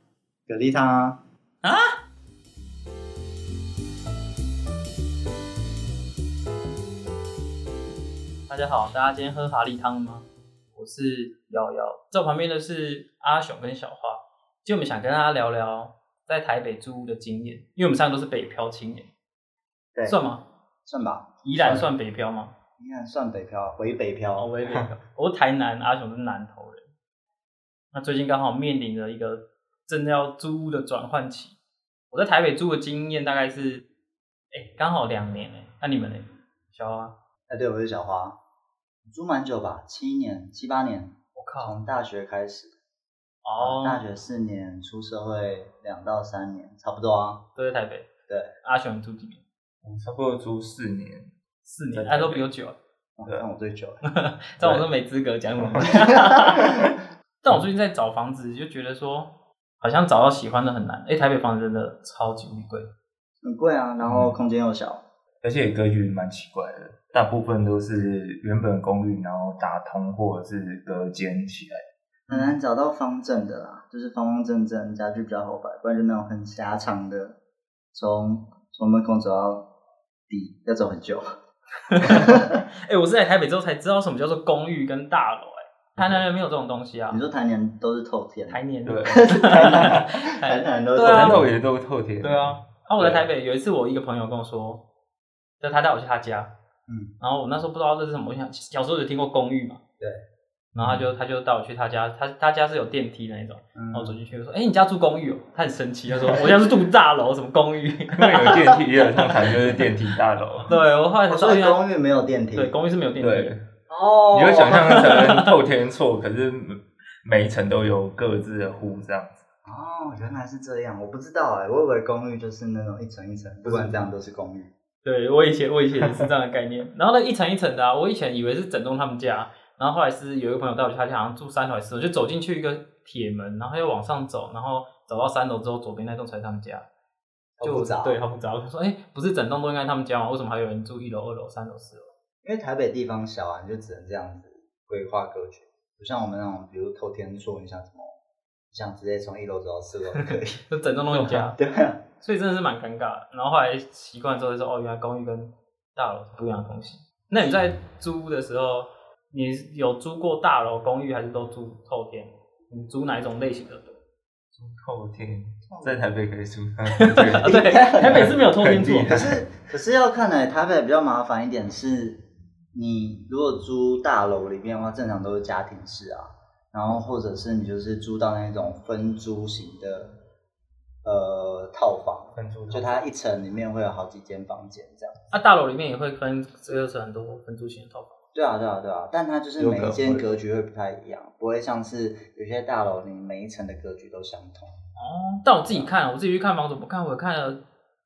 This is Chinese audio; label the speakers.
Speaker 1: 蛤蜊汤啊，
Speaker 2: 大家好，大家今天喝蛤蜊汤了吗？我是瑶瑶，在我旁边的是阿雄跟小花。今天我们想跟大家聊聊在台北租屋的经验，因为我们三个都是北漂青年，
Speaker 1: 对，
Speaker 2: 算吗？
Speaker 1: 算吧，
Speaker 2: 宜兰算北漂吗？
Speaker 1: 你看算北漂，回北
Speaker 2: 哦，
Speaker 1: 漂，
Speaker 2: 我也北漂， 我是台南，阿雄是南投人。那最近刚好面临了一个真的要租屋的转换期。我在台北租的经验大概是，哎、刚好两年哎、那你们呢？小花，
Speaker 1: 哎，对，我是小花，租蛮久吧，七年、七八年，
Speaker 2: 我靠，
Speaker 1: 从大学开始，
Speaker 2: 哦，
Speaker 1: 大学四年，出社会两到三年，差不多啊，
Speaker 2: 都在台北。
Speaker 1: 对，
Speaker 2: 阿雄你住几年？
Speaker 3: 我差不多租四年，
Speaker 2: 四年，
Speaker 3: 在
Speaker 2: 哎，
Speaker 3: 台
Speaker 2: 都
Speaker 3: 北
Speaker 2: 比我久啊。
Speaker 1: 哇
Speaker 3: 对
Speaker 1: 看我最久了，
Speaker 2: 但我都没资格讲什么。 但我最近在找房子，就觉得说好像找到喜欢的很难。哎、台北房子真的超级无敌贵，
Speaker 1: 很贵啊，然
Speaker 2: 嗯
Speaker 1: 后空间又小，
Speaker 3: 而且格局蛮奇怪的，大部分都是原本公寓，然后打通或者是隔间起来。
Speaker 1: 很难找到方正的啦，就是方方正正，家具比较好摆，不然就那种很狭长的，从从门口走到底要走很久。
Speaker 2: 哎、我是来台北之后才知道什么叫做公寓跟大楼、哎，台南人没有这种东 西啊
Speaker 1: 你。说台年都是透天，
Speaker 2: 台年
Speaker 3: 对
Speaker 1: 台南台南都是
Speaker 2: 对啊
Speaker 3: 南
Speaker 1: 透
Speaker 3: 岛
Speaker 1: 天，
Speaker 3: 也都透天。
Speaker 2: 对啊，啊，我来台北有一次，我一个朋友跟我说，就他带我去他家，
Speaker 1: 嗯，
Speaker 2: 然后我那时候不知道这是什么，我想小时候就听过公寓嘛，
Speaker 1: 对，
Speaker 2: 然后他就他就带我去他家，他他家是有电梯的那种，
Speaker 1: 嗯
Speaker 2: 然后我走进去我说，哎、你家住公寓哦，他很生气，他说我家是住大楼，什么公寓，
Speaker 3: 因 为有电梯，也有通常就是电梯大 楼。
Speaker 2: 对我后来才
Speaker 1: 哦
Speaker 2: 知道
Speaker 1: 所以
Speaker 2: 原来
Speaker 1: 公寓没有电梯，
Speaker 2: 对公寓是没有电梯
Speaker 3: 对
Speaker 2: 的，，
Speaker 1: 哦
Speaker 3: 你会想象成透天厝，可是每一层都有各自的户这样子。
Speaker 1: 哦，原来是这样，我不知道哎，我以为公寓就是那种一层一层，不管这样都是公寓。
Speaker 2: 对我以前我以前也是这样的概念，然后呢一层一层的、啊，我以前以为是整栋他们家，然后后来是有一个朋友带我去他家，好像住三楼还是四楼，就走进去一个铁门，然后又往上走，然后走到三楼之后，左边那栋才是他们家，
Speaker 1: 好
Speaker 2: 就
Speaker 1: 复杂哦
Speaker 2: 对，好复杂。我就说，哎、不是整栋都应该他们家吗？为什么还有人住一楼、二楼、三楼、四楼？
Speaker 1: 因为台北地方小啊，你就只能这样子规划格局，不像我们那种，比如透天厝，你想怎么，你想直接从一楼走到四楼可以。
Speaker 2: 就整栋都有 家，
Speaker 1: 对啊，
Speaker 2: 所以真的是蛮尴尬的。然后后来习惯之后就说，哦，原来公寓跟大楼是不一样的东西。那你在租的时候，你有租过大楼、公寓，还是都租透天？你租哪一种类型的多？
Speaker 3: 透天在台北可以住，对
Speaker 2: 啊， 对，台北是没有透天住
Speaker 3: 很厉，害
Speaker 1: 可是可是要看呢、台北比较麻烦一点是，你如果租大楼里面的话，正常都是家庭式啊，然后或者是你就是租到那种分租型的呃套房，
Speaker 3: 分租
Speaker 1: 就它一层里面会有好几间房间这样。
Speaker 2: 啊，大楼里面也会分，这就是很多分租型的套房。
Speaker 1: 对啊，对啊，对啊，但它就是
Speaker 3: 有
Speaker 1: 每
Speaker 3: 可
Speaker 1: 一
Speaker 3: 能
Speaker 1: 间
Speaker 3: 会
Speaker 1: 格局会不太一样，不会像是有些大楼你每一层的格局都相同。
Speaker 2: 哦，但我自己看，我自己去看房子，不看我看了